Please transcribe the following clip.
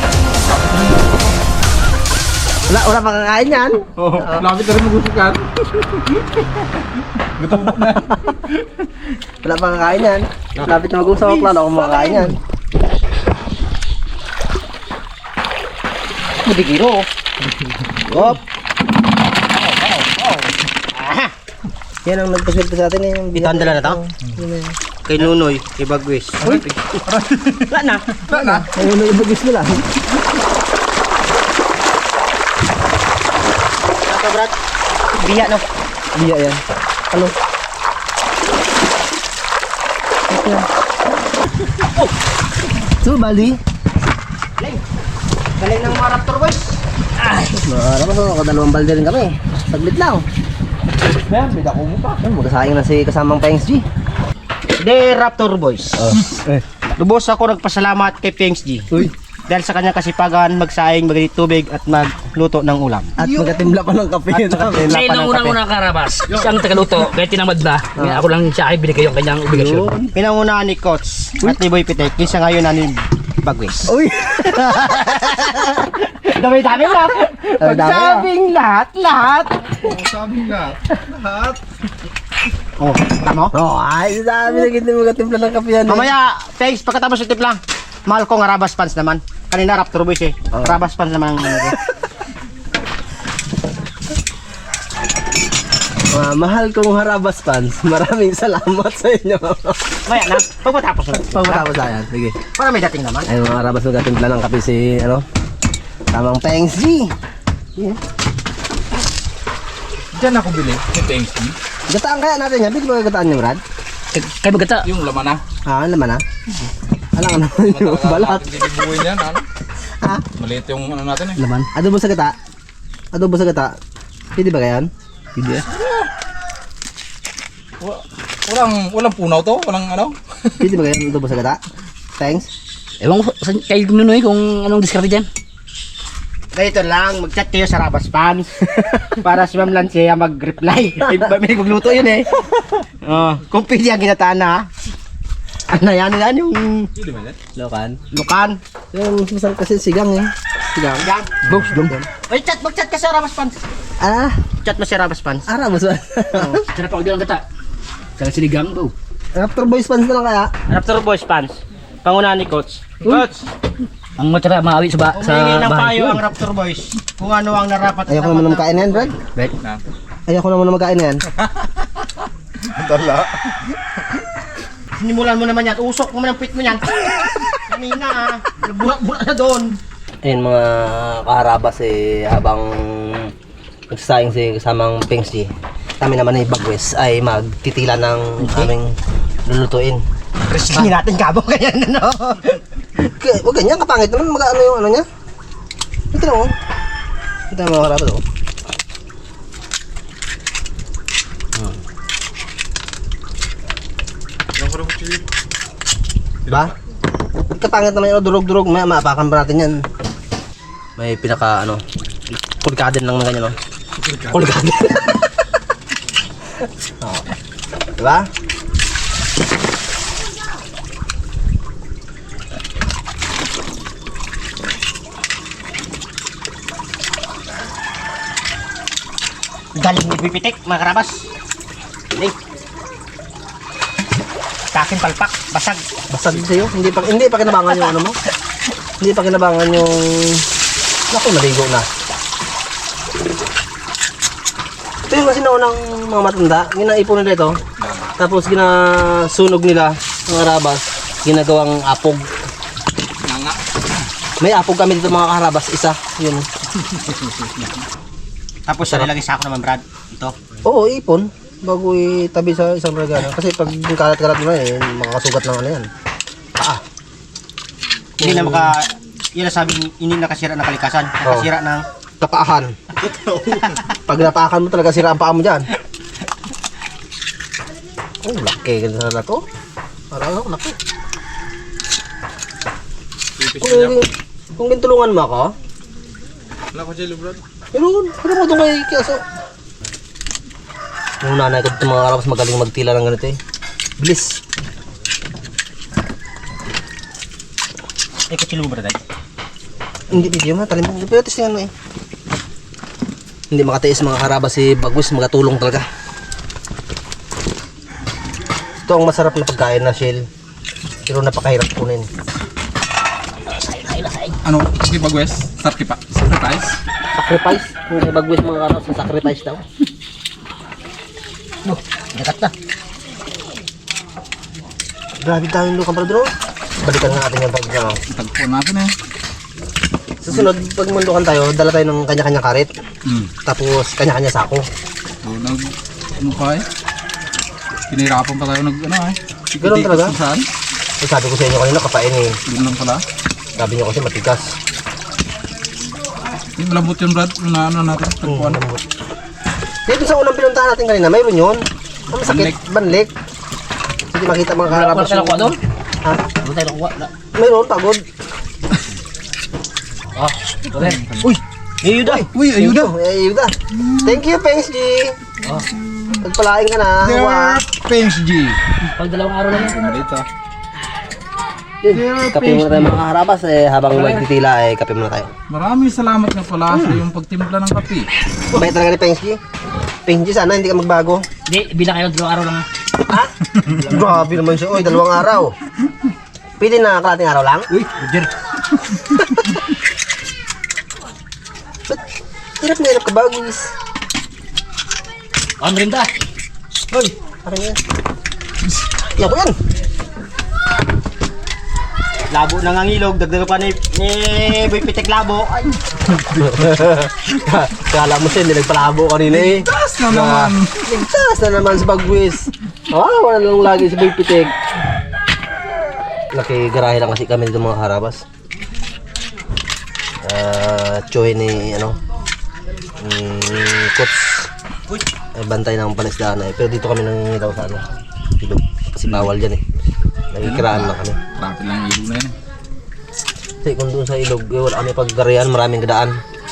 wala pa kakain yan. Oo, lapit na rin magusukan. Gutom na. Wala pa kakain yan. Lapit na mag-usok, lalo akong makakain yan. Hindi kiro. Hop. Yan ang nagpaswerte sa atin eh. Yung Ito ang dala na to? Na. Kay Nunoy, kay Bagwis. Wala na. Wala na. Ayun na ibagis nila. Ito, Brad. Biya, no? Iya yan. Ano? Ito yan. Oh! So, bali. Galing ng mga Raptor Boys. Mara pa so, dalawang balde rin kami. Saglit lang. Yan, may dako mo pa. Ayun, magkasayang na si kasamang Pengs G. The Raptor Boys. Eh. Lubos ako nagpasalamat kay Pengs G. Uy. Dahil sa kanyang kasipagan, magsaing, maganit tubig at magluto ng ulam. At magatimpla pa ng kape. At. Wala Siya pa ng unang kape. unang karabas. Siya ang tagaluto. Kaya tinamad na. Ngayon ako lang siya ay binigay yung kanyang obligasyon. Pinangunahan ni Coach at ni Boy Pitek, kaysa ngayon na ni Bagwis. Uy! Dami-dami ba? Pagsabing lahat, lahat. Oo, sabi nga. Lahat. Oh, tama? Oh, ay, sabi na kita magatimpla ng kape yan. eh. Mamaya, thanks, pagkatapos yung tipla. Mahal ko nga Rabas fans naman. Kanina Raptor Boys eh. Rabas fans naman ang ano ko. Mga mahal kong harabas fans. Maraming salamat sa inyo. Maya na, pagkatapos na. Pagkatapos na yan. Sige. Para may dating naman. Ay, mga harabas magatimpla ng kape si, ano? Tamang Pengs G. Diyan ako bili. Yung thanks me. Gataan kaya natin yan. Pwede ba gataan niyo, Brad? Kaya magkata. Yung laman na. Ah, naman ah? Alam naman yung balat. Hindi bibuhin yan, ano? Ha? Maliit yung ano natin eh. Laman. Adobo sa gata. Adobo sa gata. Pwede ba kaya yan? Pwede. Wa- Walang, walang punaw to. Walang ano. Pwede ba kaya yan adobo sa gata? Thanks. Ewan ko sa- kay Nunoy kung anong diskarte dyan. Ganito lang, mag-chat kayo sa Rabas fans. para si Ma'am Lancia mag-reply. Ay, may magluto yun eh. Oh, kung pwede ang ginataan na. Ano yan, yan yung? Lokan. lukan. Yung masarap kasi sigang eh. Sigang. Yan. Box dong. Ay, chat, mag-chat ka sa Rabas fans. Ah, Chat mo si Rabas fans. ara mo sa. Sarap ako din ang gata. Sa siligang po. Raptor Boys fans na lang kaya. Raptor Boys fans. Pangunahan ni Coach. Coach, Ang matira maawi sa, ba, sa humingi ng bahay. payo ang Raptor Boys. Kung ano ang narapat. Ayoko naman na makain yan, Brad. Na. Ayoko naman na makain yan. Dala. Sinimulan mo naman yan. Usok mo ang pit mo yan. Kanina ah. Burak-burak na doon. Ayun mga kaharabas eh, habang nagsasayang si kasamang Pengs G. Kami naman ay Bagwes ay magtitila ng aming lulutuin. Risky natin kabo kaya ano. K- Huwag ganyan, kapangit naman mag-ano yung ano niya. Ito na mo. Ito na mga kaharabas oh. Diba? Kapangit naman yung durog-durog, may maapakan pa natin yan. May pinaka ano, kulkaden lang na ganyan no. Kulkaden. oh. Diba? Galing ni Pipitik, mga karabas. Kakin palpak, basag. Basag sa'yo. Hindi pa, hindi pa kinabangan yung ano mo. Hindi pa kinabangan yung... Naku, naligo na. Ito yung kasi naunang mga matanda. Ginaipon nila ito. Tapos ginasunog nila mga rabas. Ginagawang apog. Nga. May apog kami dito mga karabas. Isa. Yun. Tapos sa nilang isa ako naman, Brad. Ito. Oo, ipon. Bago itabi sa isang regalo. Kasi pag kalat-kalat mo na eh, makakasugat ng ano yan. Ah, Hindi na maka... Yan ang sabi, hindi nakasira ng kalikasan. Nakasira ng... kapaahan. pag napakan mo talaga sira ang paa mo dyan. Oh, laki ka na to. Parang ako, laki. Kung, kung gintulungan mo ako, Wala ko chili, bro. pero pero mo doon kay Kiaso. Yung nanay ko dito mga karabas magaling magtila ng ganito eh. Bliss. Ay, kutsilo mo, Brad. Hindi video ma, talim mo. Pero tis yan mo eh. Hindi makatiis mga karabas si Bagwis, magatulong talaga. Ito ang masarap na pagkain na shell. Pero napakahirap kunin. Ano? Hindi ba? Sarki pa. Sacrifice? Sacrifice. Kung kay Bagwis mga karabas, sacrifice daw. No, dakat na. Grabe tayong lukang pala bro. Balikan nga natin yung pag ano. Tagpo natin eh. Susunod, pag mandukan tayo, dala tayo ng kanya-kanya karet. Hmm. Tapos kanya-kanya sako. So, nag... Ano pa eh? Pinahirapan pa tayo nag... Ano eh? Ganun talaga? Saan? Eh, sabi ko sa inyo kanina, kapain eh. Doon lang pala. Sabi niyo kasi matigas. Yung malambot yung Brad. Na, ano natin. Hmm, Tagpuan. Dito sa unang pinuntahan natin kanina, mayroon yun. Ang sakit, banlik. Hindi makita mga Wala karabas tayo nakuha doon? Ha? Wala tayo nakuha. Wala. Mayroon, pagod. Ah, doon. Uy! Ayuda! Uy, ayuda! Ayuda! Thank you, Pengs G! Ah, Pagpalain ka na. There Wow. Pengs G. pag dalawang araw lang yan. Pumalita. Yun, Kape muna tayo mga karabas eh. Habang magtitila eh, kape muna tayo. Maraming salamat nga pala sa yung pagtimpla ng kape. Bait talaga ni Pengs G. Pengs G, sana hindi ka magbago. Hindi, bilang kayo dalawang araw lang. ah. Grabe naman siya. Uy, dalawang araw. Pwede na kalating araw lang? Uy, Roger. Ba't hirap na hirap ka ba, Guis? Ano rin ta? Hoy, parang yan. Yan ko yan. Labo na nga ngilog, dagdag pa ni, ni Boy Pitek Labo. Ay, Kala mo siya, hindi nagpalabo kanina eh. Tas na naman. Ligtas na naman sa bagwis. Ah, wala lang lagi sa Bipitek. Nakigarahe lang kasi kami dito mga harabas. Ah, uh, ni ano, ni Coach. Eh, bantay ng panisdaan eh. Pero dito kami nangingilaw sa ano. Ilog. Kasi bawal dyan eh. Nagkikiraan lang kami. Rapid lang yung ilog na yan. Kasi kung doon sa ilog, eh, wala kami paggarian, maraming gadaan.